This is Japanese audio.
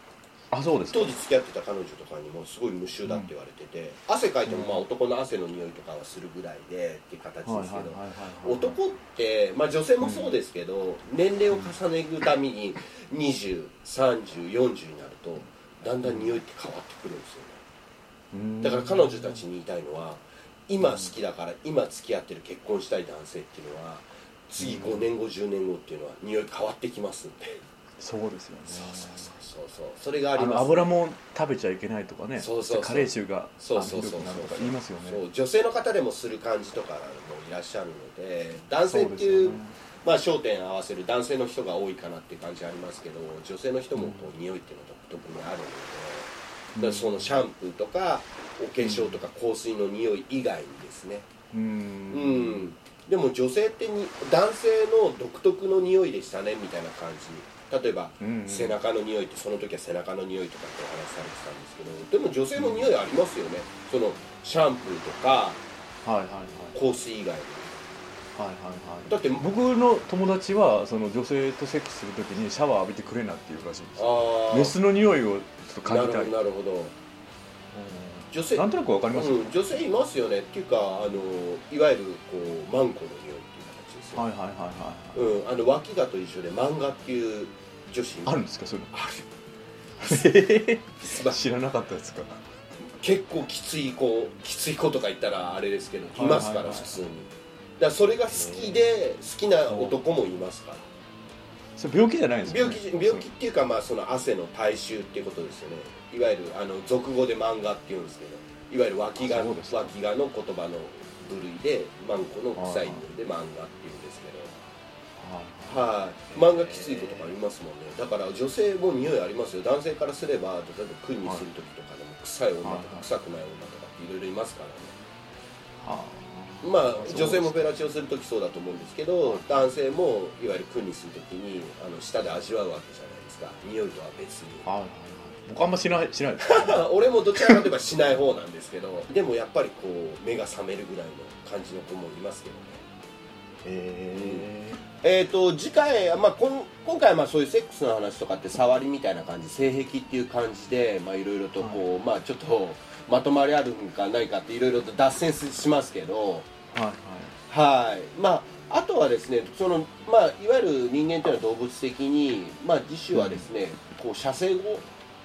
あそうですか当時付き合ってた彼女とかにもすごい無臭だって言われてて、汗かいてもまあ男の汗の匂いとかはするぐらいでっていう形ですけど、はいはいはいはいはい男って、まあ、女性もそうですけど、年齢を重ねるために203040になるとだんだん匂いって変わってくるんですよねうんだから彼女たちに言いたいのは今好きだから今付き合ってる結婚したい男性っていうのは次5年後10年後っていうのは匂い変わってきますんで、そうですよねそうそうそうそうそうそれがああります、の油も食べちゃいけないとかねそうそうそうカレー臭がそうそうあのひそどうくなるとそかう言いますよねそう女性の方でもする感じとかもいらっしゃるので男性ってそういでうすよねまあ、焦点合わせる男性の人が多いかなっていう感じありますけど女性の人もこう匂いっていうのは独特にあるのでだからそのシャンプーとかお化粧とか香水の匂い以外にですねううんんでも女性ってに男性の独特の匂いでしたねみたいな感じ例えば、うんうん背中の匂いってその時は背中の匂いとかってお話しされてたんですけどでも女性の匂いありますよねそのシャンプーとかはいはいはい香水以外にはいはいはいだって僕の友達はその女性とセックスするときにシャワー浴びてくれなっていうらしいんですよああメスの匂いをちょっとな嗅ぎるほたどいなるほど女性なんとなくわかりますよ、うん、女性いますよねっていうかあのいわゆるこうマンコの匂いっていう形ですよ、はいはいはいはい、うん、あの脇がと一緒で漫画っていう女子あるんですかそういうあのる知らなかったですか結構きつい子きつい子とか言ったらあれですけどいいますかはいらはい普通にだからそれが好きで好きな男もいますからそれ病気じゃないんですよ病ね気病気っていうかまあその汗の体臭っていうことですよねいわゆるあの俗語で漫画っていうんですけどいわゆる脇があそのうですか脇がの言葉の部類でマンコの臭い部類で漫画っていうんですけどはいはい、漫画きついことがありますもんねだから女性も匂いありますよ男性からすれば例えば訓にする時とかでも臭い女とはいか臭くない女とかっていろいろいますからねはまあそうです女性もフェラチオする時そうだと思うんですけはどい男性もいわゆる訓にする時にあの舌で味わうわけじゃないですか匂いとは別にあはいはいはい僕あんましないしないです俺もどちらかといえばしない方なんですけどでもやっぱりこう目が覚めるぐらいの感じの子もいますけどねええー、と次回、まあ、こん今回はまあそういうセックスの話とかって触りみたいな感じ性癖っていう感じでまあいろいろとこう、まあ、ちょっとまとまりあるんかないかっていろいろと脱線しますけどー、はいはいはいまああとはですねその、まあ、いわゆる人間というのは動物的に、まあ、次週はですね、こう射精後